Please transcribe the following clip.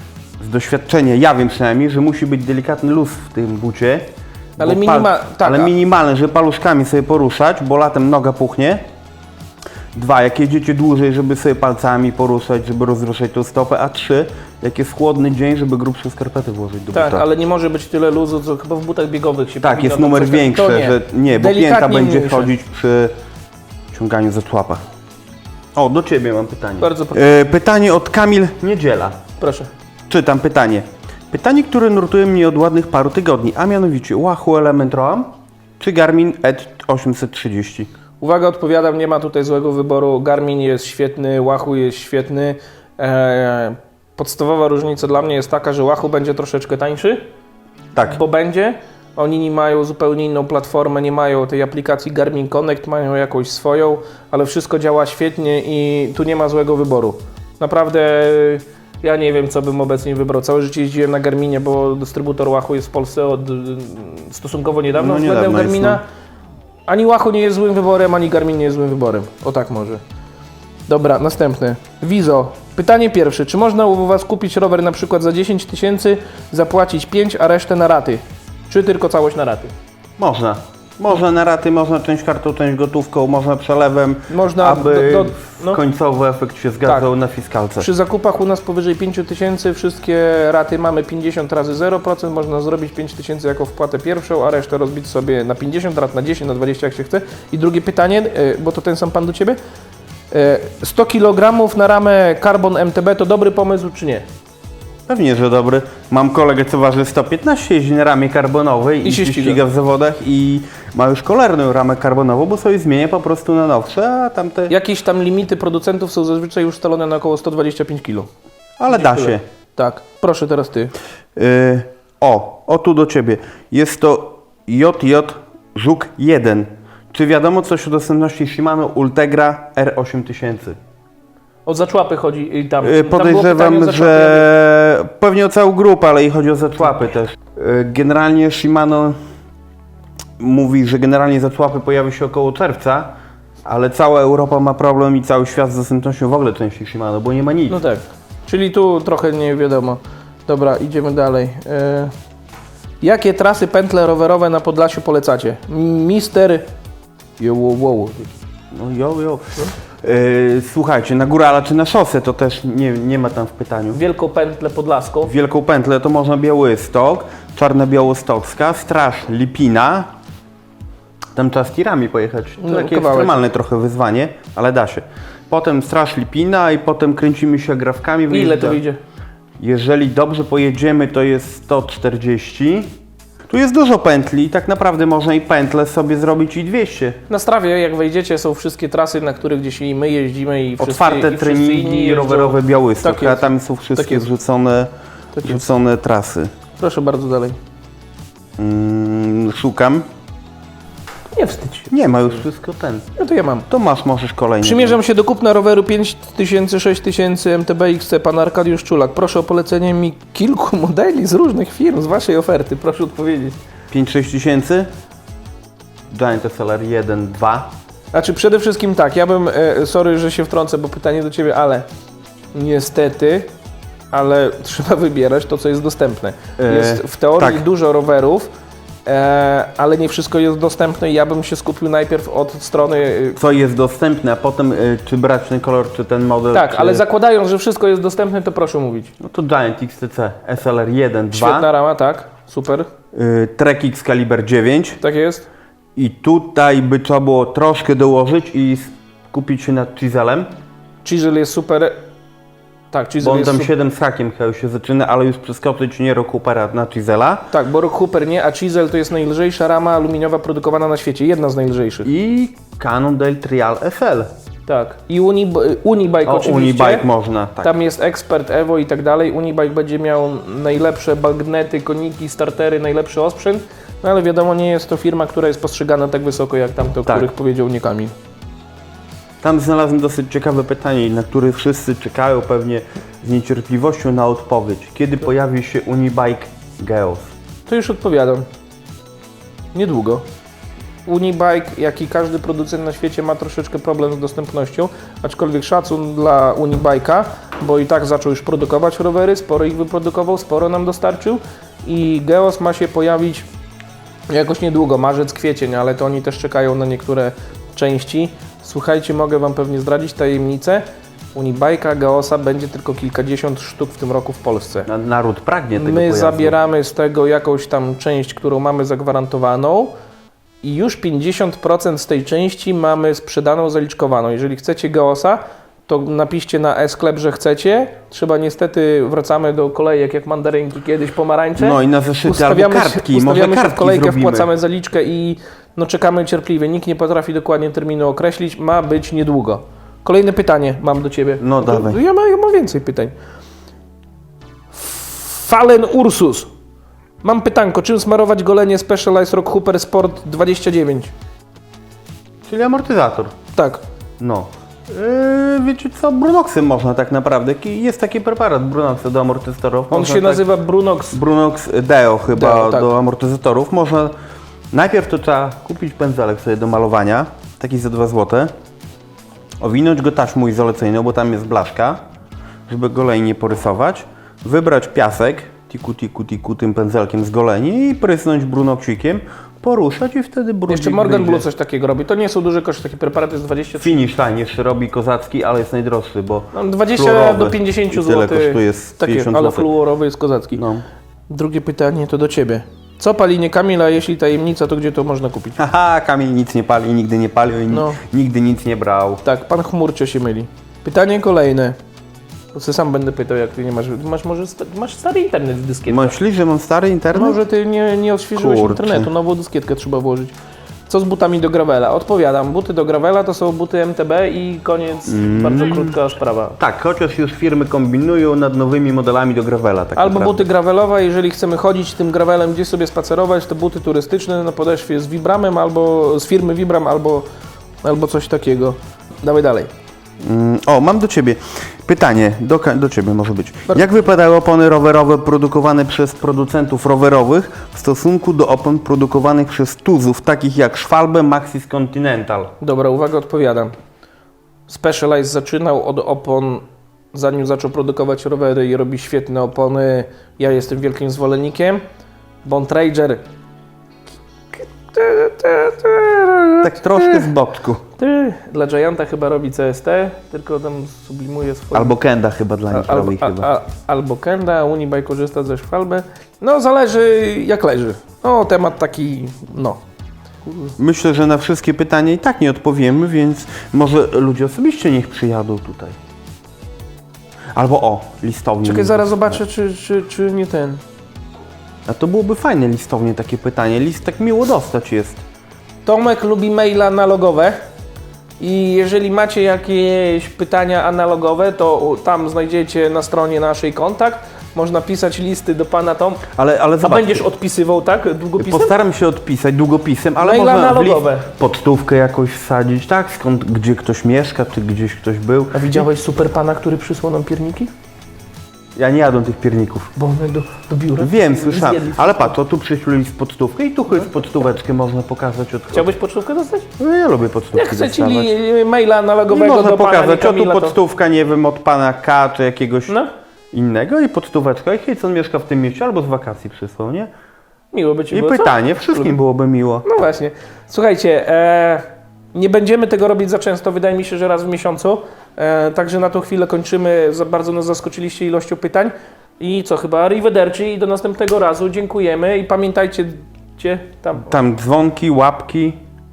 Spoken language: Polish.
z doświadczenia, ja wiem przynajmniej, że musi być delikatny luz w tym bucie. Ale bo minima- tak, ale a- minimalny, że paluszkami sobie poruszać, bo latem noga puchnie. Dwa, jak jedziecie dłużej, żeby sobie palcami poruszać, żeby rozruszać tą stopę. A trzy, jak jest chłodny dzień, żeby grubsze skarpety włożyć do Tak, buta. ale nie może być tyle luzu, co chyba w butach biegowych się Tak, powinno jest numer coś większy, nie. że nie, bo pięta Delikatnie będzie mniejsze. chodzić przy ciąganiu za człapa. O, do Ciebie mam pytanie. Bardzo proszę. E, pytanie od Kamil Niedziela. Proszę. Czytam pytanie. Pytanie, które nurtuje mnie od ładnych paru tygodni, a mianowicie Wahoo Element Roam czy Garmin Edge 830? Uwaga, odpowiadam, nie ma tutaj złego wyboru. Garmin jest świetny, Wahoo jest świetny. Eee, podstawowa różnica dla mnie jest taka, że Wahoo będzie troszeczkę tańszy, Tak. bo będzie. Oni nie mają zupełnie inną platformę, nie mają tej aplikacji Garmin Connect, mają jakąś swoją, ale wszystko działa świetnie i tu nie ma złego wyboru. Naprawdę ja nie wiem, co bym obecnie wybrał. Całe życie jeździłem na Garminie, bo dystrybutor Wahoo jest w Polsce od y, stosunkowo niedawno No, względem niedawno jest, Garmina. Ani Wahoo nie jest złym wyborem, ani Garmin nie jest złym wyborem. O tak może. Dobra, następny. Wizo. Pytanie pierwsze. Czy można u Was kupić rower na przykład za 10 tysięcy, zapłacić 5, a resztę na raty? Czy tylko całość na raty? Można. Można na raty, można część kartą, część gotówką, można przelewem, Można aby do- do- no. końcowy efekt się zgadzał na fiskalce. Przy zakupach u nas powyżej 5 tysięcy wszystkie raty mamy 50 razy 0%, można zrobić 5 tysięcy jako wpłatę pierwszą, a resztę rozbić sobie na 50 rat, na 10, na 20 jak się chce. I drugie pytanie, e, bo to ten sam pan do Ciebie. E, 100 kg na ramę Carbon MTB to dobry pomysł czy nie? Pewnie, że dobry. Mam kolegę, co waży 115, jeździ na ramie karbonowej i, I się ściga. ściga w zawodach i ma już kolerną ramę karbonową, bo sobie zmienia po prostu na nowsze, a tamte... Jakieś tam limity producentów są zazwyczaj ustalone na około 125 kg. Ale da się. Tak, proszę teraz Ty. Yy, o, o tu do Ciebie. Jest to JJ Żuk 1. Czy wiadomo coś o dostępności Shimano Ultegra R8000? O zaczłapy chodzi i tam. Yy, tam było pytanie o podejrzewam, zaczłapy. że pewnie o całą grupę, ale i chodzi o zaczłapy też. Yy, generalnie Shimano mówi, że generalnie zaczłapy pojawi się około czerwca, ale cała Europa ma problem i cały świat z dostępnością w ogóle części Shimano, bo nie ma nic. No tak. Czyli tu trochę nie wiadomo. Dobra, idziemy dalej. E, jakie trasy pętle rowerowe na Podlasiu polecacie? Mister... Jo, wow, wow. No jo, jo. Yy, słuchajcie, na górala czy na szosę to też nie, nie ma tam w pytaniu. Wielką pętlę podlaską. Wielką pętlę to można Białystok, Czarna Białostocka, Straż Lipina. Tam trzeba z tirami pojechać. To No, takie kawałek. ekstremalne trochę wyzwanie, ale da się. Potem Straż Lipina i potem kręcimy się grafkami. Ile Wyjeżdża- to wyjdzie? Jeżeli dobrze pojedziemy, to jest 140. Tu jest dużo pętli i tak naprawdę można i pętlę sobie zrobić i 200. Na strawie, jak wejdziecie, są wszystkie trasy, na których gdzieś i my jeździmy i wszyscy, Otwarte i wszyscy inni treningi jeżdżą. rowerowe Białystok, Tak jest. a tam są wszystkie Tak jest. wrzucone, Tak jest. wrzucone trasy. Proszę bardzo dalej. Mm, szukam. Nie wstydź się. Nie ma już wszystko ten. No to ja mam. To masz, możesz kolejny. Przymierzam się do kupna roweru 5000, 6000 MTB XC, pan Arkadiusz Czulak. Proszę o polecenie mi kilku modeli z różnych firm, z waszej oferty. Proszę odpowiedzieć. 5-6 tysięcy. Giant SLR 1, 2. Znaczy przede wszystkim tak, ja bym, e, sorry, że się wtrącę, bo pytanie do Ciebie, ale niestety, ale trzeba wybierać to, co jest dostępne. E, Jest w teorii tak. dużo rowerów, ale nie wszystko jest dostępne i ja bym się skupił najpierw od strony... e, Co jest dostępne, a potem y, czy brać ten kolor, czy ten model. Tak, czy... ale zakładając, że wszystko jest dostępne, to proszę mówić. No to Giant XTC SLR 1, 2. Świetna rama, tak, super, Y, Trek X Kaliber 9. tak jest. I tutaj by trzeba było troszkę dołożyć i skupić się nad Chiselem. Chisel jest super. Tak, Bo Chisel on jest tam super. 7 z hakiem chyba się zaczyna, ale już przeskoczyć nie Rock Hoopera na Chisela. Tak, bo Rock Hooper nie, a Chisel to jest najlżejsza rama aluminiowa produkowana na świecie, jedna z najlżejszych. I Cannondale Trial SL. Tak. I Uni, Unibike O, oczywiście. Unibike można, tak. Tam jest ekspert Evo i tak dalej. Unibike będzie miał najlepsze bagnety, koniki, startery, najlepszy osprzęt. No ale wiadomo, nie jest to firma, która jest postrzegana tak wysoko jak tamte, o Tak. których powiedział nie Kamil. Tam znalazłem dosyć ciekawe pytanie, na które wszyscy czekają pewnie z niecierpliwością na odpowiedź. Kiedy pojawi się Unibike Geos? To już odpowiadam. Niedługo. Unibike, jak i każdy producent na świecie, ma troszeczkę problem z dostępnością, aczkolwiek szacun dla Unibike'a, bo i tak zaczął już produkować rowery, sporo ich wyprodukował, sporo nam dostarczył i Geos ma się pojawić jakoś niedługo, marzec, kwiecień, ale to oni też czekają na niektóre części. Słuchajcie, mogę Wam pewnie zdradzić tajemnicę. Unibajka Gaosa będzie tylko kilkadziesiąt sztuk w tym roku w Polsce. Na- Naród pragnie tego My pojazdu. zabieramy z tego jakąś tam część, którą mamy zagwarantowaną i już 50% z tej części mamy sprzedaną, zaliczkowaną. Jeżeli chcecie Gaosa, to napiszcie na e-sklep, że chcecie. Trzeba niestety, wracamy do kolejek jak mandarynki kiedyś, pomarańcze. No i na zeszyty albo Ustawiamy się- kartki. Może ustawiamy się w kartki kolejkę, zrobimy. wpłacamy zaliczkę i no czekamy cierpliwie. Nikt nie potrafi dokładnie terminu określić. Ma być niedługo. Kolejne pytanie mam do Ciebie. No, to- dawaj. Ja mam, ja mam więcej pytań. Fallen Ursus. Mam pytanko, czym smarować golenie Specialized Rock Hooper Sport 29? Czyli amortyzator. Tak. No. Yy, wiecie co, Brunoxem można tak naprawdę. Jest taki preparat Brunoxa do amortyzatorów. On Można się tak- nazywa Brunox. Brunox Deo chyba Deo, tak. do amortyzatorów. Można najpierw to trzeba kupić pędzelek sobie do malowania, taki za 2 zł. Owinąć go taśmą izolacyjną, bo tam jest blaszka, żeby goleń nie porysować. Wybrać piasek, tiku tiku tiku tym pędzelkiem z goleni i prysnąć brunoksikiem, poruszać i wtedy brudzik Jeszcze Morgan. Blue coś takiego robi. To nie są duże koszty, taki preparat jest 20 Finish Line jeszcze robi kozacki, ale jest najdroższy, bo no, 20 fluorowy do 50 i zł. Tyle kosztuje Takie, 50 ale zł. fluorowy jest kozacki. No. Drugie pytanie to do Ciebie. Co pali nie Kamil, a jeśli tajemnica, to gdzie to można kupić? Haha, Kamil nic nie pali, nigdy nie palił i No. nigdy nic nie brał. Tak, pan Chmurcio się myli. Pytanie kolejne. To sobie sam będę pytał, jak ty nie masz. Masz może sta- masz stary internet w dyskietce. Myślisz, że mam stary internet? Może ty nie, nie odświeżyłeś Kurczę. internetu, nową dyskietkę trzeba włożyć. Co z butami do gravela? Odpowiadam, buty do gravela to są buty MTB i koniec, Mm. bardzo krótka sprawa. Tak, chociaż już firmy kombinują nad nowymi modelami do gravela. Tak Albo naprawdę. buty gravelowe, jeżeli chcemy chodzić tym gravelem gdzieś sobie spacerować, to buty turystyczne na podeszwie z Vibramem albo z firmy Vibram albo, albo coś takiego. Dawaj dalej. Mm, o, mam do Ciebie pytanie, do, do Ciebie może być. Jak wypadały opony rowerowe produkowane przez producentów rowerowych w stosunku do opon produkowanych przez tuzów, takich jak Schwalbe, Maxis Continental? Dobra, uwaga, odpowiadam. Specialized zaczynał od opon, zanim zaczął produkować rowery i robi świetne opony. Ja jestem wielkim zwolennikiem. Bontrager. Tak troszkę z boczku. Ty, Dla Gianta chyba robi CST, tylko tam sublimuje swoje... Albo Kenda chyba dla nich albo, robi chyba. a, albo Kenda, Unibike korzysta ze Schwalbe. No, zależy jak leży. No, temat taki, no. Myślę, że na wszystkie pytania i tak nie odpowiemy, więc może ludzie osobiście niech przyjadą tutaj. Albo o, listownie. Czekaj, zaraz zobaczę, czy, czy, czy nie ten. A to byłoby fajne listownie takie pytanie. List tak miło dostać jest. Tomek lubi maile analogowe i jeżeli macie jakieś pytania analogowe, to tam znajdziecie na stronie naszej kontakt. Można pisać listy do pana Tom. Ale, ale A będziesz odpisywał, tak? Długopisem? Postaram się odpisać długopisem, ale Maile można w list analogowe. pocztówkę jakoś wsadzić, tak? Skąd, gdzie ktoś mieszka, czy gdzieś ktoś był. A widziałeś super pana, który przysłał nam pierniki? Ja nie jadłem tych pierników. Bo one do, do biura. Wiem, słyszałem. Zjedli Ale patrz, to tu przyślij list pocztówkę i tu choć pocztóweczkę można pokazać od Chciałbyś pocztówkę dostać? No ja lubię pocztówki Jak chcecie dostawać. li, maila I analogowego można do pana pokazać, o tu Kamila, to... nie wiem, od pana K, czy jakiegoś No, innego i pocztóweczka. I hej, co on mieszka w tym mieście, albo z wakacji przysłał, nie? miło by ci I było, co? pytanie, wszystkim byłoby miło. No właśnie. Słuchajcie, e, nie będziemy tego robić za często, wydaje mi się, że raz w miesiącu. E, także na tą chwilę kończymy. Bardzo nas zaskoczyliście ilością pytań. I co, chyba arrivederci i do następnego razu. Dziękujemy i pamiętajcie, gdzie tam. Tam dzwonki, łapki.